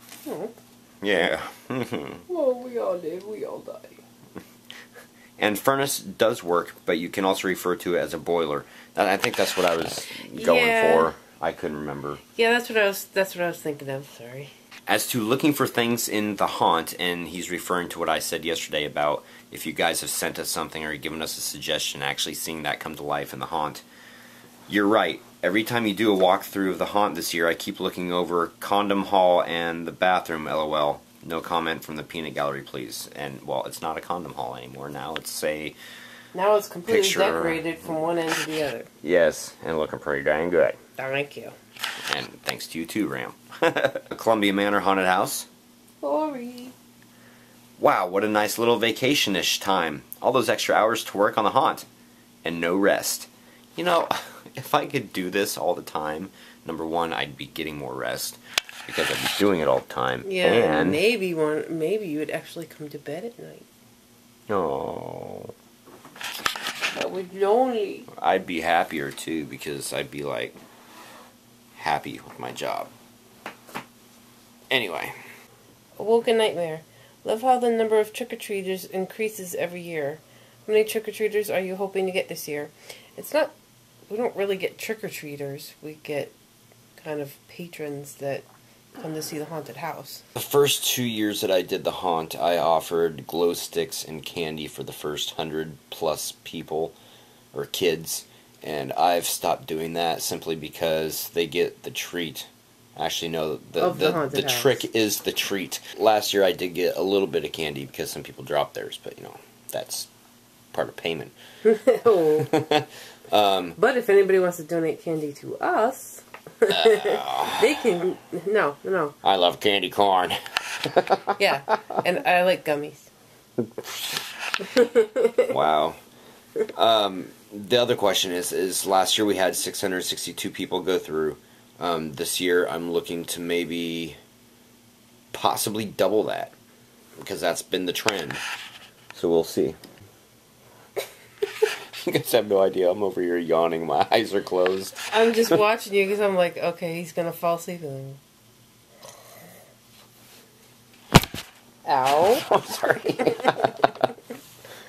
Oh. Yeah. Well, we all live, we all die. and furnace does work, but you can also refer to it as a boiler. I think that's what I was going Yeah. for. I couldn't remember. Yeah, that's what I was. That's what I was thinking of. Sorry. As to looking for things in the haunt, and he's referring to what I said yesterday about if you guys have sent us something or given us a suggestion, actually seeing that come to life in the haunt. You're right. Every time you do a walkthrough of the haunt this year, I keep looking over condom hall and the bathroom. LOL. No comment from the peanut gallery, please. And well, it's not a condom hall anymore. Now it's a Now it's completely Picture. decorated from one end to the other. yes, and looking pretty dang good. Thank you. And thanks to you too, Ram. A Columbia Manor haunted house. Sorry. Wow, what a nice little vacation-ish time. All those extra hours to work on the haunt. And no rest. You know, if I could do this all the time, number one, I'd be getting more rest. Because I'd be doing it all the time. Yeah, And, maybe one. Maybe you would actually come to bed at night. oh, That would be lonely. I'd be happier too because I'd be like happy with my job. Anyway, Awoken nightmare. Love how the number of trick or treaters increases every year. How many trick or treaters are you hoping to get this year? It's not. We don't really get trick or treaters. We get kind of patrons that come to see the haunted house. the first two years that I did the haunt, I offered glow sticks and candy for the first hundred plus people or kids, and I've stopped doing that simply because they get the treat. Actually, no, the Of the the, the trick is the treat. Last year, I did get a little bit of candy because some people dropped theirs, but you know that's part of payment. Um, But if anybody wants to donate candy to us, they can. No, no. I love candy corn. Yeah, and I like gummies. wow. Um, the other question is: is last year we had 662 people go through. Um, this year, I'm looking to maybe, possibly double that, because that's been the trend. So we'll see. you guys have no idea. I'm over here yawning. My eyes are closed. I'm just watching you because I'm like, okay, he's gonna fall asleep. Ow. I'm sorry.